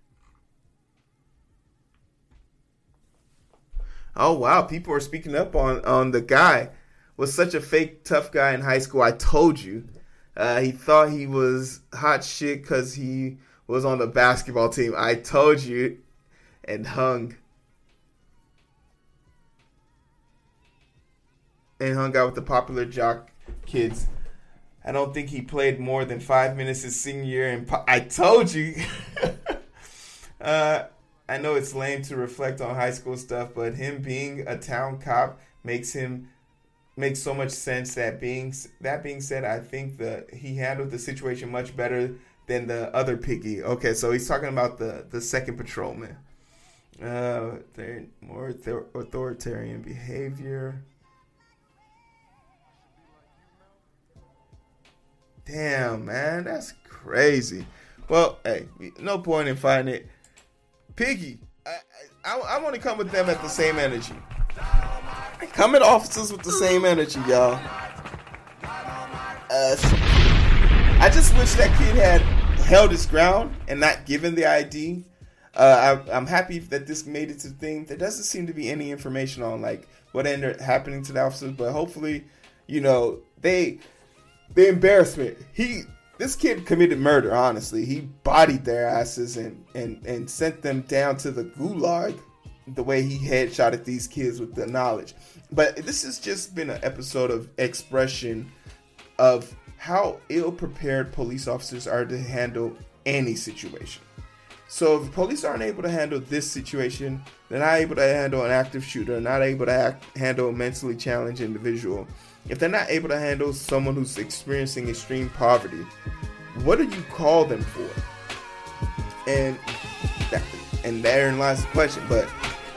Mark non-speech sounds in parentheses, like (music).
Oh wow, people are speaking up on on the guy. Was such a fake tough guy in high school. I told you. Uh, he thought he was hot shit because he was on the basketball team. I told you, and hung. And hung out with the popular jock kids. I don't think he played more than five minutes his senior year. And po- I told you. (laughs) uh, I know it's lame to reflect on high school stuff, but him being a town cop makes him makes so much sense. That being that being said, I think the he handled the situation much better than the other piggy. Okay, so he's talking about the the second patrolman. Uh, they're more author- authoritarian behavior. Damn, man, that's crazy. Well, hey, no point in fighting it. Piggy, I I, I want to come with them at the same energy. Come at officers with the same energy, y'all. Uh, I just wish that kid had held his ground and not given the ID. Uh, I, I'm happy that this made it to the thing. There doesn't seem to be any information on like what ended up happening to the officers, but hopefully, you know, they the embarrassment. He this kid committed murder, honestly. He bodied their asses and and and sent them down to the gulag the way he headshotted these kids with the knowledge. But this has just been an episode of expression of how ill prepared police officers are to handle any situation. So if police aren't able to handle this situation, they're not able to handle an active shooter, not able to act, handle a mentally challenged individual. If they're not able to handle someone who's experiencing extreme poverty, what do you call them for? And that, and therein lies the question. But